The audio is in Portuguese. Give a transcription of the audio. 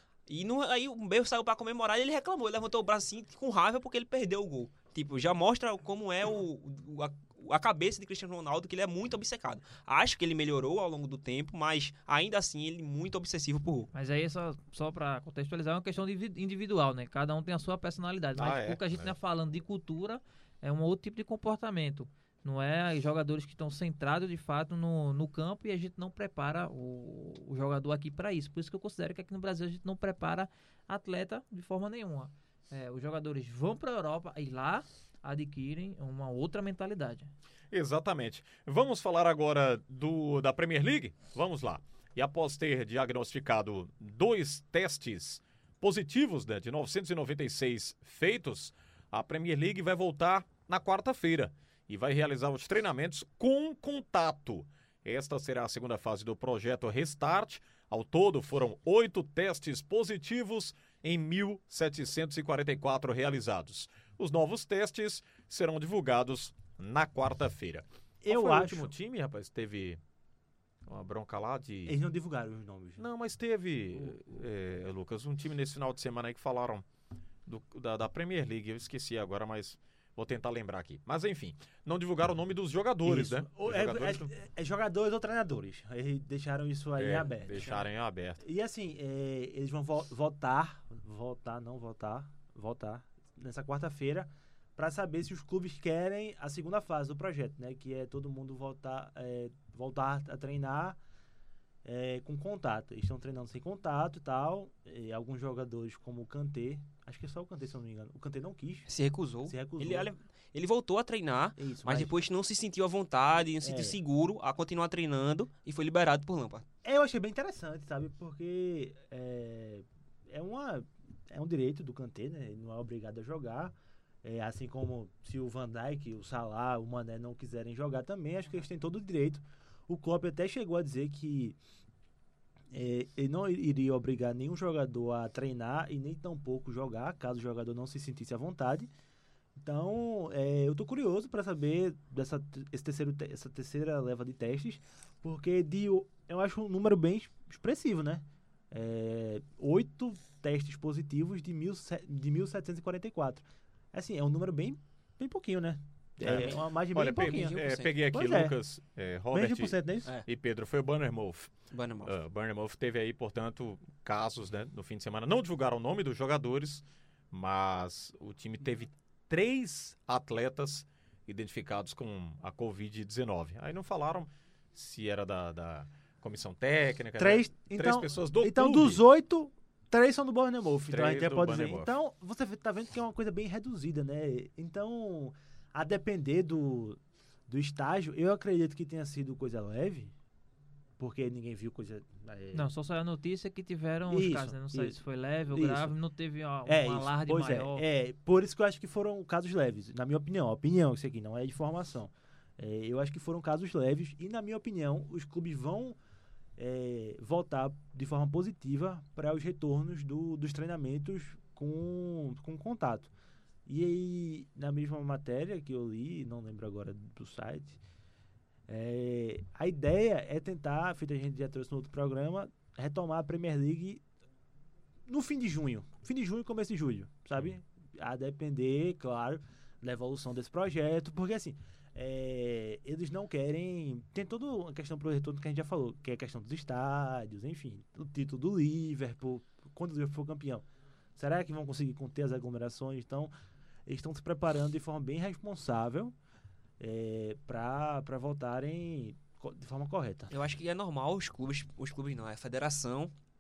E no- aí o Bale saiu pra comemorar e ele reclamou, ele levantou o braço assim, com raiva porque ele perdeu o gol. Tipo, já mostra como é o, o- a, a cabeça de Cristiano Ronaldo, que ele é muito obcecado. Acho que ele melhorou ao longo do tempo, mas ainda assim ele é muito obsessivo por gol. Mas aí, é só, só pra contextualizar, é uma questão de vi- individual, né? Cada um tem a sua personalidade. Mas Ah, é, o que a gente né? tá falando de cultura é um outro tipo de comportamento. Não é jogadores que estão centrados de fato no, no campo e a gente não prepara o, o jogador aqui pra isso. Por isso que eu considero que aqui no Brasil a gente não prepara atleta de forma nenhuma. É, os jogadores vão pra Europa e lá adquirem uma outra mentalidade. Exatamente. Vamos falar agora do da Premier League? Vamos lá. E após ter diagnosticado dois testes positivos né, de 996 feitos, a Premier League vai voltar na quarta-feira e vai realizar os treinamentos com contato. Esta será a segunda fase do projeto Restart. Ao todo, foram oito testes positivos em 1.744 realizados. Os novos testes serão divulgados na quarta-feira. Qual Eu foi acho- O último time, rapaz, teve uma bronca lá de. Eles não divulgaram os nomes. Não, mas teve, é, Lucas, um time nesse final de semana aí que falaram do- da, da Premier League. Eu esqueci agora, mas vou tentar lembrar aqui. Mas enfim, não divulgaram o nome dos jogadores, Isso. né? Ou Os é- jogadores é- não- é jogadores ou treinadores. Eles deixaram isso aí é, aberto. né? Deixaram em aberto. E assim, é, eles vão vo- votar, votar, não votar, votar nessa quarta-feira para saber se os clubes querem a segunda fase do projeto, né? Que é todo mundo voltar, é, voltar a treinar é, com contato. Eles estão treinando sem contato e tal. E alguns jogadores, como o Kanté, acho que é só o Kanté, se eu não me engano. O Kanté não quis. Se recusou. Se recusou. Ele, ele voltou a treinar, É Isso, mas depois não se sentiu à vontade, não se sentiu É. seguro a continuar treinando e foi liberado por Lampard. É, Eu achei bem interessante, sabe? Porque é, é, uma, é um direito do Kanté, né? Ele não é obrigado a jogar. É, assim como se o Van Dijk, o Salah, o Mané não quiserem jogar também, acho que eles têm todo o direito. O Klopp até chegou a dizer que é, ele não iria obrigar nenhum jogador a treinar e nem tampouco jogar, caso o jogador não se sentisse à vontade. Então, é, eu tô curioso para saber dessa esse terceiro, te- essa terceira leva de testes, porque de o- eu acho um número bem ex- expressivo, né? É, Oito testes positivos de, mil, se- de 1.744. Assim, é um número bem, bem pouquinho, né? É, É. uma margem bem Olha, pe- pouquinha. é, peguei aqui, Pois é. Lucas, é, Bem Robert de porcento, não é isso? É. e Pedro. Foi o Bannermouth. Bannerman. Uh, Bournemouth teve aí, portanto, casos né, no fim de semana. Não divulgaram o nome dos jogadores, mas o time teve três atletas identificados com a Covid-19. Aí não falaram se era da, da comissão técnica. Três, né? então, três pessoas do Então, clube. dos oito, três são do Bournemouth. Então, a Três gente do pode dizer. Bournemouth. Então, você vê- tá vendo que é uma coisa bem reduzida, né? Então, a depender do, do estágio, eu acredito que tenha sido coisa leve, porque ninguém viu coisa... é, Não, só saiu a notícia que tiveram os Isso, casos, né? Não saiu isso. se foi leve ou Isso. grave, não teve ó, um é, isso. alarde pois é, maior. é, por isso que eu acho que foram casos leves, na minha opinião. Opinião, isso aqui não é de formação. É, eu acho que foram casos leves e, na minha opinião, os clubes vão é, voltar de forma positiva para os retornos do- dos treinamentos com, com contato. E aí, na mesma matéria que eu li, não lembro agora do site, é, a ideia é tentar, feito a gente já trouxe no outro programa, retomar a Premier League no fim de junho. Fim de junho, começo de julho, sabe? A depender, claro, da evolução desse projeto, porque assim, é, eles não querem. Tem toda uma questão pro retorno que a gente já falou, que é a questão dos estádios, enfim, o título do Liverpool, quando o Liverpool for campeão. Será que vão conseguir conter as aglomerações? Então, eles estão se preparando de forma bem responsável é, para voltarem co- de forma correta. Eu acho que é normal os clubes, os clubes não, é a federação